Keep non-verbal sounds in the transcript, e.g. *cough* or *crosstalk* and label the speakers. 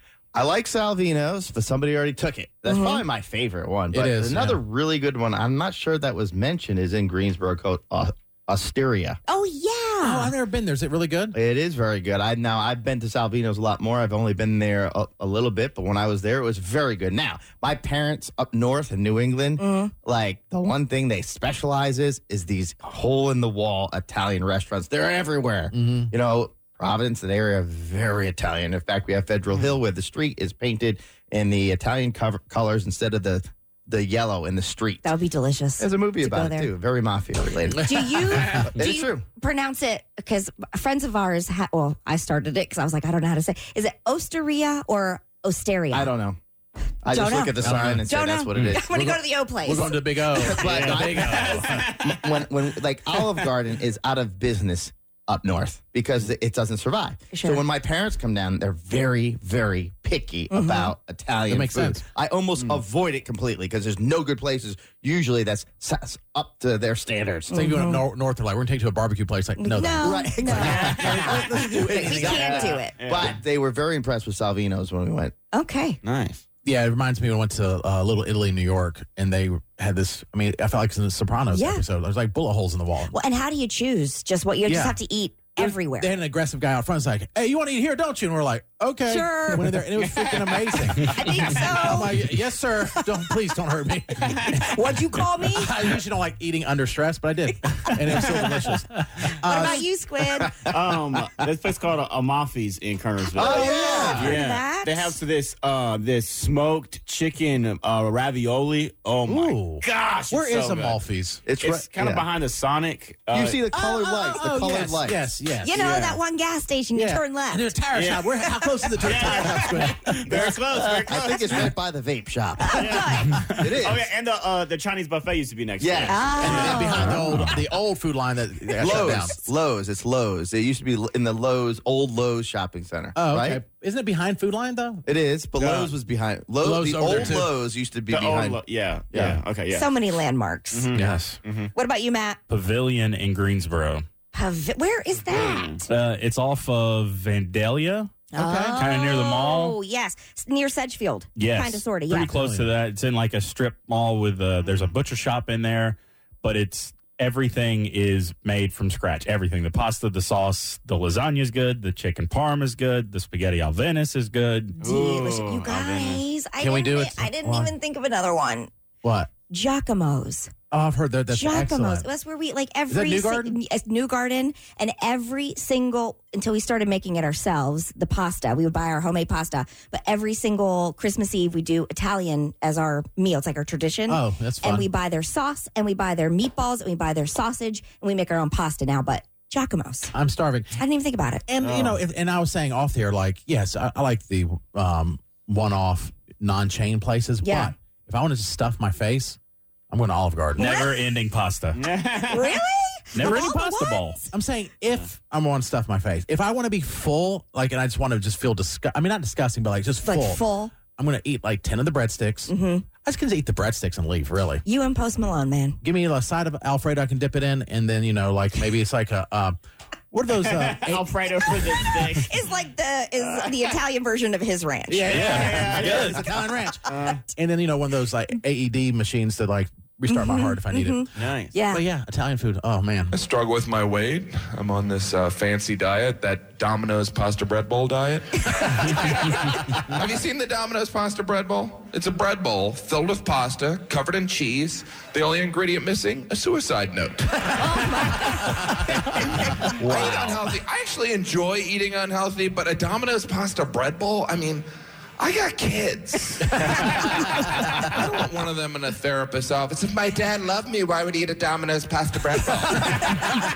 Speaker 1: I like Salvino's, but somebody already took it. That's
Speaker 2: Mhm.
Speaker 1: probably my favorite one.
Speaker 3: It
Speaker 1: But
Speaker 3: is,
Speaker 1: another
Speaker 3: yeah.
Speaker 1: really good one. I'm not sure that was mentioned. Is in Greensboro, called uh, Osteria.
Speaker 2: Oh
Speaker 3: Oh, I've
Speaker 2: yeah.
Speaker 3: never been there. Is it really good?
Speaker 1: It is very good. I now I've been to Salvino's a lot more. I've only been there a, a little bit, but when I was there, it was very good. Now my parents up north in New England,
Speaker 2: Mm,
Speaker 1: like the one thing they specialize is is these hole in the wall Italian restaurants. They're everywhere.
Speaker 3: Mm-hmm.
Speaker 2: Hmm.
Speaker 1: You know, Providence, an area very Italian. In fact, we have Federal Hill where the street is painted in the Italian cover- colors instead of the the yellow in the street.
Speaker 2: That would be delicious.
Speaker 1: There's a movie
Speaker 2: to go
Speaker 1: about it
Speaker 2: there.
Speaker 1: too, very mafia related.
Speaker 2: Do you,
Speaker 1: It's
Speaker 2: do you
Speaker 1: true.
Speaker 2: pronounce it? Because friends of ours, ha- well, I started it because I was like, I don't know how to say. Is it Osteria or Osteria?
Speaker 1: I don't know. I
Speaker 2: Don't
Speaker 1: just look
Speaker 2: know.
Speaker 1: at the sign and say
Speaker 2: Don't
Speaker 1: that's
Speaker 2: know.
Speaker 1: what it is.
Speaker 2: *laughs* I'm going to go to the O place.
Speaker 3: *laughs* We're going to the big O. yeah, big O.
Speaker 1: when when like Olive Garden is out of business up north because it doesn't survive.
Speaker 2: Sure.
Speaker 1: So when my parents come down, they're very very picky about Italian.
Speaker 3: Mm-hmm. That makes
Speaker 1: food.
Speaker 3: sense. Mm.
Speaker 1: I almost avoid it completely because there's no good places usually that's s- up to their standards.
Speaker 3: So if you went up nor- north, they're like, we're going to take you to a barbecue place. Like, no,
Speaker 2: no,
Speaker 3: thanks.
Speaker 1: Right,
Speaker 2: no.
Speaker 1: exactly. Let's do it.
Speaker 2: we can't do it.
Speaker 1: But they were very impressed with Salvino's when we went.
Speaker 2: Okay.
Speaker 4: Nice.
Speaker 3: Yeah, it reminds me when I went to uh, Little Italy, New York, and they had this. I mean, I felt like it was in the Sopranos
Speaker 2: Yeah.
Speaker 3: episode. There's like bullet holes in the wall.
Speaker 2: Well, and how do you choose? Just what you
Speaker 3: Yeah.
Speaker 2: just have to eat everywhere. *laughs*
Speaker 3: They had an aggressive guy out front. It's like, hey, you want to eat here, don't you? And we're like, okay.
Speaker 2: Sure.
Speaker 3: Went in there, and it was freaking
Speaker 2: *laughs*
Speaker 3: amazing.
Speaker 2: I think
Speaker 3: I'm
Speaker 2: so.
Speaker 3: like, yes, sir. Don't please don't hurt
Speaker 2: *laughs*
Speaker 3: me. *laughs*
Speaker 2: What'd you call me? What
Speaker 3: I usually don't like eating under stress, but I did, and it was still delicious.
Speaker 1: Uh,
Speaker 2: about you, Squid?
Speaker 4: Um, this place called Amafi's in Kernersville.
Speaker 2: Oh, yeah. Heard of that?
Speaker 4: They have this uh this smoked chicken uh ravioli. Oh my
Speaker 3: Ooh.
Speaker 4: gosh.
Speaker 3: Where
Speaker 4: it's
Speaker 3: is
Speaker 4: so good.
Speaker 3: Amalfi's?
Speaker 1: It's,
Speaker 4: It's kind of
Speaker 1: yeah.
Speaker 4: behind the Sonic. Uh,
Speaker 1: You see the colored
Speaker 3: Oh,
Speaker 1: lights,
Speaker 3: oh,
Speaker 1: the colored
Speaker 3: yes,
Speaker 1: lights.
Speaker 3: Yes, yes.
Speaker 2: You know
Speaker 4: Yeah.
Speaker 2: that one gas station. You
Speaker 3: Yeah.
Speaker 2: turn left.
Speaker 3: And there's a tire
Speaker 4: Yeah.
Speaker 3: shop. Where, how close is it *laughs* to the tire shop? Squid?
Speaker 4: *laughs* very close, very
Speaker 1: I
Speaker 4: close.
Speaker 1: think it's right by the
Speaker 3: *laughs*
Speaker 1: vape shop. *laughs* it is.
Speaker 4: Oh *laughs* yeah, and the uh, the Chinese buffet used to be next. to
Speaker 1: Yes.
Speaker 4: it.
Speaker 3: And then
Speaker 2: Oh.
Speaker 3: behind the old the old food line that that got shut down.
Speaker 1: Lowe's. Lowe's. It's Lowe's. It used to be in the Lowe's, old Lowe's shopping center.
Speaker 3: Oh, okay.
Speaker 1: right?
Speaker 3: Isn't it behind food line though?
Speaker 1: It is, but
Speaker 4: Yeah.
Speaker 1: Lowe's was behind. Lowe's,
Speaker 3: Lowe's
Speaker 1: the
Speaker 3: over there,
Speaker 1: old
Speaker 3: too.
Speaker 1: Lowe's used to be
Speaker 4: The
Speaker 1: behind.
Speaker 4: old, lo- yeah, yeah, Okay, yeah. Mm-hmm.
Speaker 2: So many landmarks.
Speaker 3: Yes.
Speaker 2: What about you, Matt?
Speaker 5: Pavilion in Greensboro.
Speaker 2: Pav- Where is that?
Speaker 5: Uh, it's off of Vandalia.
Speaker 2: Oh,
Speaker 5: Kinda near the mall.
Speaker 2: yes. S- Near Sedgefield.
Speaker 5: Yes.
Speaker 2: Kind of, sort of,
Speaker 5: Pretty
Speaker 2: yeah.
Speaker 5: close to that. It's in like a strip mall with a, there's a butcher shop in there, but it's everything is made from scratch. Everything. The pasta, the sauce, the lasagna is good, the chicken parm is good, the spaghetti al venice is good.
Speaker 2: Delicious. You
Speaker 4: Ooh, Alabama.
Speaker 2: guys, I
Speaker 3: Can we
Speaker 2: didn't
Speaker 3: do
Speaker 2: e-
Speaker 3: it?
Speaker 2: I didn't
Speaker 3: Why?
Speaker 2: even think of another one.
Speaker 3: What?
Speaker 2: Giacomo's.
Speaker 3: Oh, I've heard that. That's
Speaker 2: Giacomo's.
Speaker 3: excellent.
Speaker 2: That's where we like
Speaker 3: that
Speaker 2: every
Speaker 3: New
Speaker 2: si-
Speaker 3: Garden?
Speaker 2: yes, New Garden and every single until we started making it ourselves, the pasta. We would buy our homemade pasta, but every single Christmas Eve we do Italian as our meal. It's like our tradition.
Speaker 3: Oh, that's fun.
Speaker 2: and we buy their sauce and we buy their meatballs and we buy their sausage and we make our own pasta now, but Giacomo's.
Speaker 3: I'm starving.
Speaker 2: I didn't even think about it.
Speaker 3: And you know, if, and I was saying off there, like, yes, I, I like the um, one-off non-chain places,
Speaker 2: Yeah.
Speaker 3: but if I wanted to stuff my face, I'm going to Olive Garden.
Speaker 5: Never ending pasta.
Speaker 4: Mm-hmm.
Speaker 2: *laughs* Really? Of all
Speaker 5: Never ending
Speaker 2: the
Speaker 5: pasta ball.
Speaker 2: ones?
Speaker 3: I'm saying if I'm going to stuff my face, if I want to be full, like, and I just want to just feel disgust. I mean, not disgusting, but like just
Speaker 2: Like
Speaker 3: full. Mm-hmm.
Speaker 2: full.
Speaker 3: I'm going to eat like ten of the breadsticks.
Speaker 2: Mhm.
Speaker 3: I just can just eat the breadsticks and leave. Really.
Speaker 2: You and Post Malone, man.
Speaker 3: give me a side of Alfredo I can dip it in, and then you know, like maybe it's like a uh, what are those? *laughs* Uh, eight-
Speaker 4: *laughs* Alfredo for
Speaker 2: *laughs*
Speaker 4: the steak.
Speaker 2: Is like the is the Italian version of his ranch.
Speaker 3: yeah, yeah,
Speaker 4: Yeah,
Speaker 3: yeah, it's Italian *laughs* ranch, and then you know one of those like AED machines that like restart my heart if I need it.
Speaker 4: Nice.
Speaker 2: Yeah.
Speaker 3: But Mm-hmm, yeah, Italian food. Oh man,
Speaker 6: I struggle with my weight. I'm on this uh, fancy diet, that Domino's pasta bread bowl diet. *laughs* Have you seen the Domino's pasta bread bowl? It's a bread bowl filled with pasta, covered in cheese. The only ingredient missing, a suicide note. I eat unhealthy. I actually enjoy eating unhealthy, but a Domino's pasta bread bowl, I mean, I got kids. *laughs* I don't want one of them in a therapist's office. If my dad loved me, why would he eat a Domino's pasta bread bowl? *laughs*